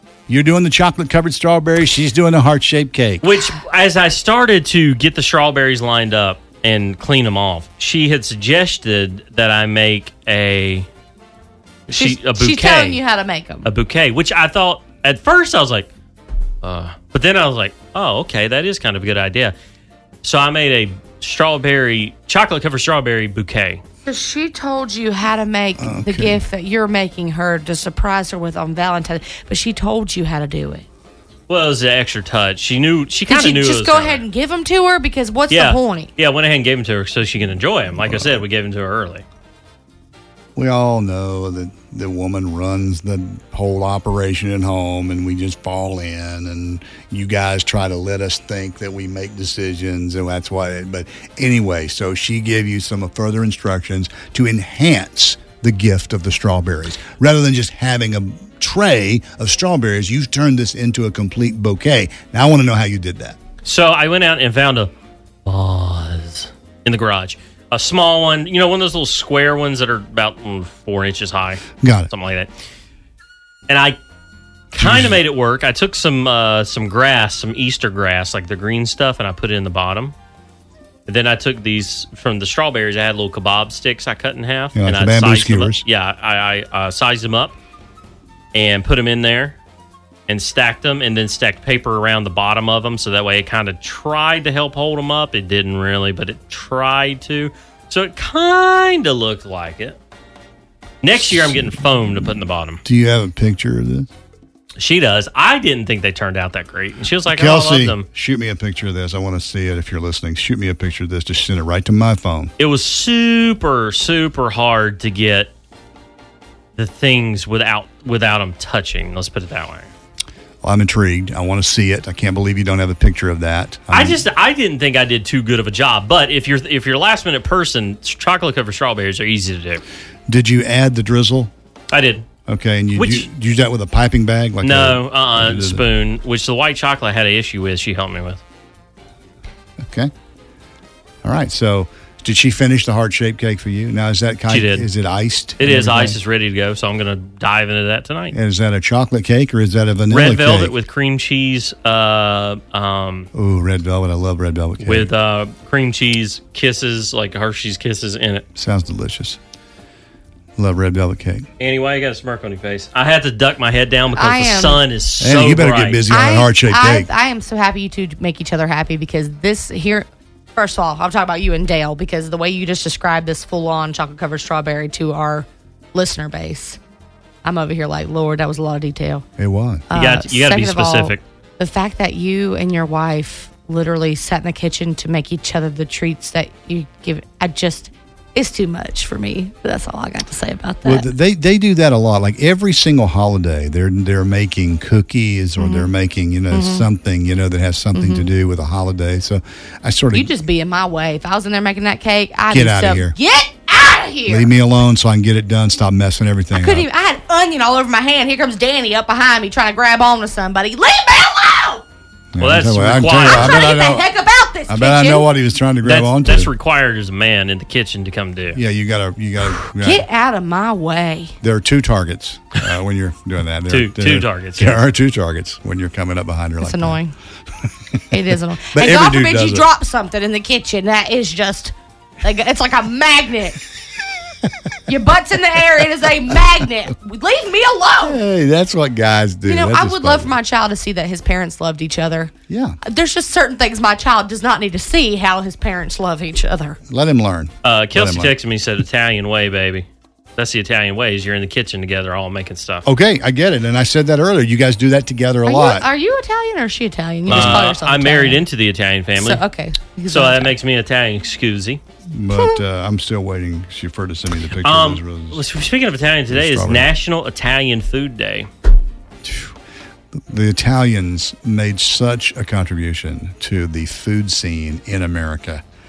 You're doing the chocolate covered strawberries. She's doing a heart shaped cake. Which, as I started to get the strawberries lined up and clean them off, she had suggested that I make a she a bouquet. She's telling you how to make them. a bouquet, which I thought at first I was like, uh, but then I was like, oh, okay, that is kind of a good idea. So I made a strawberry, chocolate covered strawberry bouquet. Because she told you how to make the gift that you're making her to surprise her with on Valentine's, but she told you how to do it. Well, it was an extra touch. She knew, she Did kind of you knew. it just was go coming. ahead and give them to her? Because what's yeah. the point? Yeah, I went ahead and gave them to her so she can enjoy them. Like I said, we gave them to her early. We all know that the woman runs the whole operation at home and we just fall in and you guys try to let us think that we make decisions and that's why but anyway, so she gave you some further instructions to enhance the gift of the strawberries. Rather than just having a tray of strawberries, you've turned this into a complete bouquet. Now I want to know how you did that. So I went out and found a vase in the garage. A small one, you know, one of those little square ones that are about mm, four inches high. Got it. Something like that. And I kind of made it work. I took some uh, some grass, some Easter grass, like the green stuff, and I put it in the bottom. And then I took these from the strawberries. I had little kebab sticks I cut in half, Yeah, and like I the bamboo sized them up. skewers. Yeah, I, I uh, sized them up and put them in there and stacked them and then stacked paper around the bottom of them so that way it kind of tried to help hold them up it didn't really but it tried to so it kind of looked like it next year i'm getting foam to put in the bottom Do you have a picture of this? she does i didn't think they turned out that great and she was like oh, i Kelsey, love them shoot me a picture of this. I want to see it if you're listening. Shoot me a picture of this. Just send it right to my phone. it was super super hard to get the things without without them touching let's put it that way I'm intrigued. I want to see it. I can't believe you don't have a picture of that. Um, I just I didn't think I did too good of a job, but if you're if you're a last minute person, chocolate covered strawberries are easy to do. Did you add the drizzle? I did. Okay, and you Which- you, you did that with a piping bag? Like no, a- uh, you did it. spoon, which the white chocolate I had an issue with. She helped me with. Okay. All right. So, did she finish the heart shaped cake for you? Now is that kind? She did. Is it iced? It is ice iced. is ready to go, so I'm going to dive into that tonight. Is that a chocolate cake or is that a vanilla? red velvet Cake? with cream cheese, uh, um, Ooh, red velvet. I love red velvet cake. with uh, cream cheese kisses, like Hershey's kisses in it. Sounds delicious. Love red velvet cake. Anyway, I got a smirk on your face. I had to duck my head down because I the am- sun is so. Andy, you better get bright. busy on that heart-shaped I, cake. I am so happy you two make each other happy because this here. First of all, I'm talking about you and Dale because the way you just described this full-on chocolate-covered strawberry to our listener base, I'm over here like, Lord, that was a lot of detail. It was. You got- you gotta be second of specific. the fact that you and your wife literally sat in the kitchen to make each other the treats that you give, I just, it's too much for me. That's all I got to say about that. Well, th- they they do that a lot. Like every single holiday, they're they're making cookies or Mm-hmm. they're making you know Mhm. something you know that has something Mm-hmm. to do with a holiday. So I sort of you just be in my way. If I was in there making that cake, I'd Get be outta so, here. Get out out of here. Leave me alone so I can get it done. Stop messing everything Couldn't up. even. I had onion all over my hand. Here comes Danny up behind me trying to grab onto somebody. Leave me alone! Well, Yeah, that's I required. can tell you, I I'm bet trying I to Get know- the heck about this I bet I kitchen. know what he was trying to grab that's, onto. that's required as a man in the kitchen to come do. Uh, Yeah, you gotta, you gotta. yeah. Get out of my way. There are two targets uh, when you're doing that. There, Two- there- two targets, There yeah. are two targets when you're coming up behind her. It's like that. annoying. it is annoying. But and every God dude forbid does you it. drop something in the kitchen. That is just like it's like a magnet. Your butt's in the air. It is a magnet. Leave me alone. Hey, that's what guys do. you know, That's I just would part love of for my child to see that his parents loved each other. it. Yeah, There's just certain things my child does not need to see how his parents love each other. let him learn. Uh, Let Kelsey him learn. texted me and said, Italian way, baby. That's the Italian way is you're in the kitchen together all making stuff. Okay, I get it, and I said that earlier. You guys do that together a Are you, lot. are you Italian or is she Italian? You just call Uh, yourself. I Italian. married into the Italian family. So, okay. So that makes me Italian. Excuse me. but uh, I'm still waiting she- for her to send me the picture. Um, of those roses. well, speaking of Italian, today is Strawberry. National Italian Food Day. the Italians made such a contribution to the food scene in America.